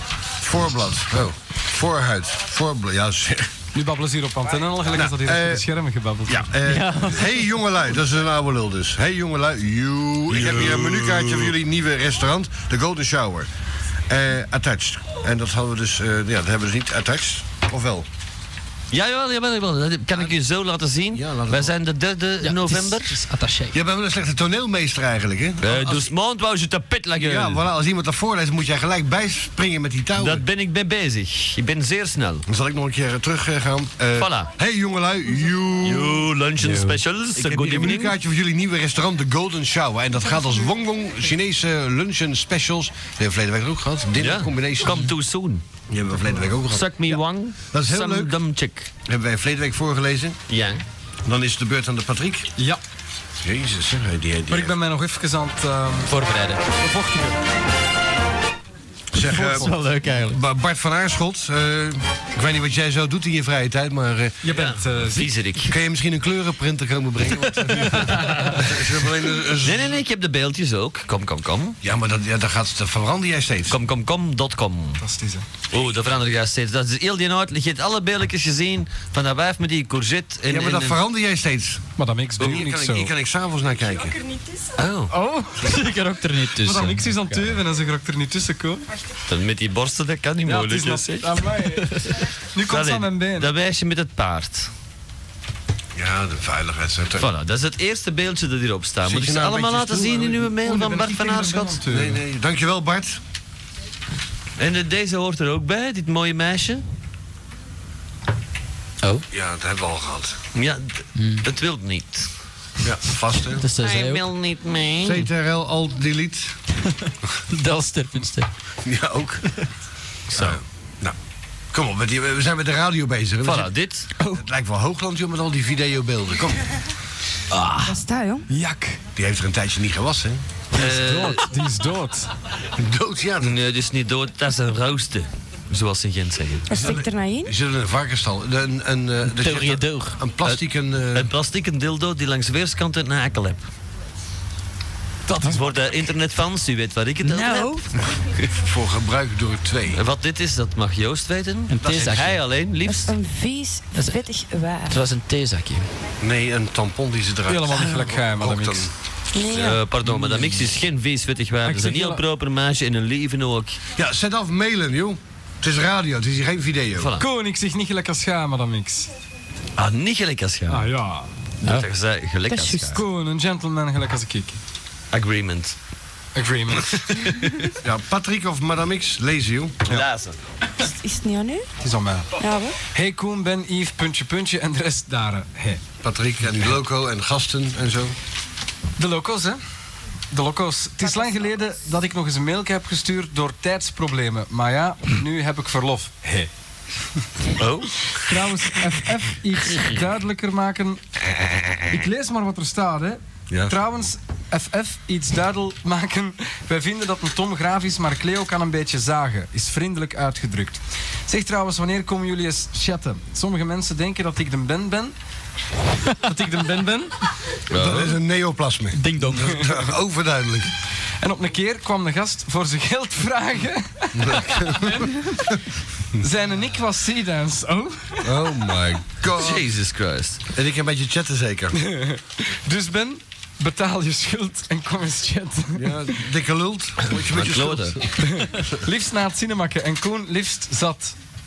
Voorblad. Oh. Voorhuid. Voorblad. Ja, zeg. Nu babbelen ze hier op antenne al, gelijk als dat hier op eh, de schermen gebabbeld Ja. eh, Hey jongelui, dat is een oude lul dus. Hey jongelui, you. Ik heb hier een menukaartje voor jullie nieuwe restaurant, de Golden Shower. Eh, attached. En dat hadden we dus, eh, ja, dat hebben we dus niet attached. Of wel? Ja, jawel, jawel, jawel. Dat kan ik je zo laten zien. Ja, laat het Wij wel. zijn de 3e Ja, november. Het is, het is attaché. Je bent wel een slechte toneelmeester eigenlijk, hè? Eh, dus maand wou je tapijt leggen. Ja, voilà, als iemand dat voorleest, moet jij gelijk bijspringen met die touwen. Dat ben ik mee bezig. Ik ben zeer snel. Dan zal ik nog een keer eh, terug eh, gaan. Eh, Voilà. Hey jongelui, you. Yo, luncheon specials. Ik Good heb hier een evening. menukaartje voor jullie nieuwe restaurant, de Golden Shower. En dat gaat als Wong Wong Chinese luncheon specials. Die hebben we verleden week ook gehad. Dinner Ja. combination. Come too soon. Die hebben we verleden week ook gehad. Suck me wang. Dat is heel Some leuk. dumb chick. Hebben wij verleden week voorgelezen. Ja. Dan is het de beurt aan de Patrick. Ja, Jezus, zeg. Die, die, maar ik ben mij nog even aan het ehm, Voorbereiden. vochtigen. zeg, eh, wel leuk eigenlijk. Ba- Bart van Aarschot, eh, ik weet niet wat jij zo doet in je vrije tijd, maar eh, Je bent eh, ziek. Viezerik. kan je misschien een kleurenprinter komen brengen? Want, eh, ze hebben alleen een- een z- Nee, nee, nee, ik heb de beeldjes ook. Kom, kom, kom. Ja, maar dat, ja, dat, gaat, dat verander jij steeds. Kom, kom, kom, dot com. Fantastisch, hè. Oeh, dat verandert juist steeds. Dat is heel die uitleg. Je hebt alle beeldjes gezien van dat wijf met die courgette. En, Ja, maar en- dat en- verander jij steeds. Madame X, doe Hier niet kan, zo. ik, hier kan ik s'avonds naar kijken. Oh, Oh, Ik kan ook er niet tussen. Madame X is aan het teuven en ze gaat er niet tussen komen. dan met die borsten, dat kan niet Ja, het moeilijk. is nat. hè, zeg. Amai. Nu komt ze Allee, aan mijn been. Dat wijsje met het paard. Ja, de veiligheid. Voilà, dat is het eerste beeldje dat hierop staat. Zit Moet je ik ze nou een allemaal beetje laten stil, zien in hè? uw mail Oh, dan van ben Bart ik van tegen mijn been aan Aarschot? het teuven. Nee, nee. Dankjewel, Bart. En eh, deze hoort er ook bij, dit mooie meisje. Ja, dat hebben we al gehad. Ja, d- Hmm. het wil niet. Ja, vast, hè? Dus dat is Hij hij ook. wil niet mee. CTRL, alt, delete. Delster, punster. Ja, ook. Zo. nou, kom op, met die, we zijn met de radio bezig. hè? We Voilà, zitten- dit. Het lijkt wel Hoogland, joh, met al die videobeelden. Kom, Wat is dat, jong? Jak, die heeft er een tijdje niet gewassen, Eh, dood, die is dood. hè? Dood, ja. nee, dan dit is eh, dus niet dood, dat is een rooster. Zoals ze in Gent zeggen. Wat steekt er nou in? Is er een varkenstal? Een, een, eh, dat je- Torredoor. Een plastic, een... eh, Een plastieke dildo die langs weerskant een hakel hebt. Dat is voor de internetfans, u weet waar ik het over Nou. voor gebruik door twee. heb. Wat dit is, dat mag Joost weten. Een dat is theezakje. hij alleen, liefst. Een vies, is- vettig waar. Het was een theezakje. Nee, een tampon die ze draagt. Helemaal niet gelijk geheim, madame Ook X. dan. Nee, ja. Eh, pardon, maar dat mix is geen vieswittig wijf. Ik Dat is een zeg heel jullie- proper meisje en een lieve ook. Ja, zet af mailen, joh. Het is radio, het is hier geen video. Voilà. Koning zich niet gelijk als schaam, madame X. Ah, niet gelijk als gaan. Ah ja. Dat is eh, gelijk Dat als is gaan. Koen, een gentleman gelijk als ik. ik. Agreement. Agreement. Ja, Patrick of Madame X, lezen, joh. Lazen. Is, is het niet aan u? Het is al mij. Ja, hoor. Hey Koen, Ben, Yves, puntje, puntje en de rest daar. hè. Hey. Patrick en Loco en gasten en zo. De loco's, hè? De loco's. Het is lang geleden dat ik nog eens een mail heb gestuurd door tijdsproblemen. Maar ja, nu heb ik verlof. Hey. Oh, Trouwens, FF iets duidelijker maken. Ik lees maar wat er staat, hè. Ja. Trouwens, FF iets duidelijk maken. Wij vinden dat een Tom graaf is, maar Cleo kan een beetje zagen. Is vriendelijk uitgedrukt. Zeg trouwens, wanneer komen jullie eens chatten? Sommige mensen denken dat ik de Ben ben. Dat ik de Ben ben. Dat is een neoplasme. Ding dong. Overduidelijk. En op een keer kwam de gast voor zijn geld vragen. Zijn en ik was Seedance. Oh. Oh my god. Jesus Christ. En ik een beetje chatten zeker. Dus Ben, betaal je schuld en kom eens chatten. Ja, dikke lult. Moet je met je Kloten. schuld. Liefst na het cinemakken en Koen liefst zat.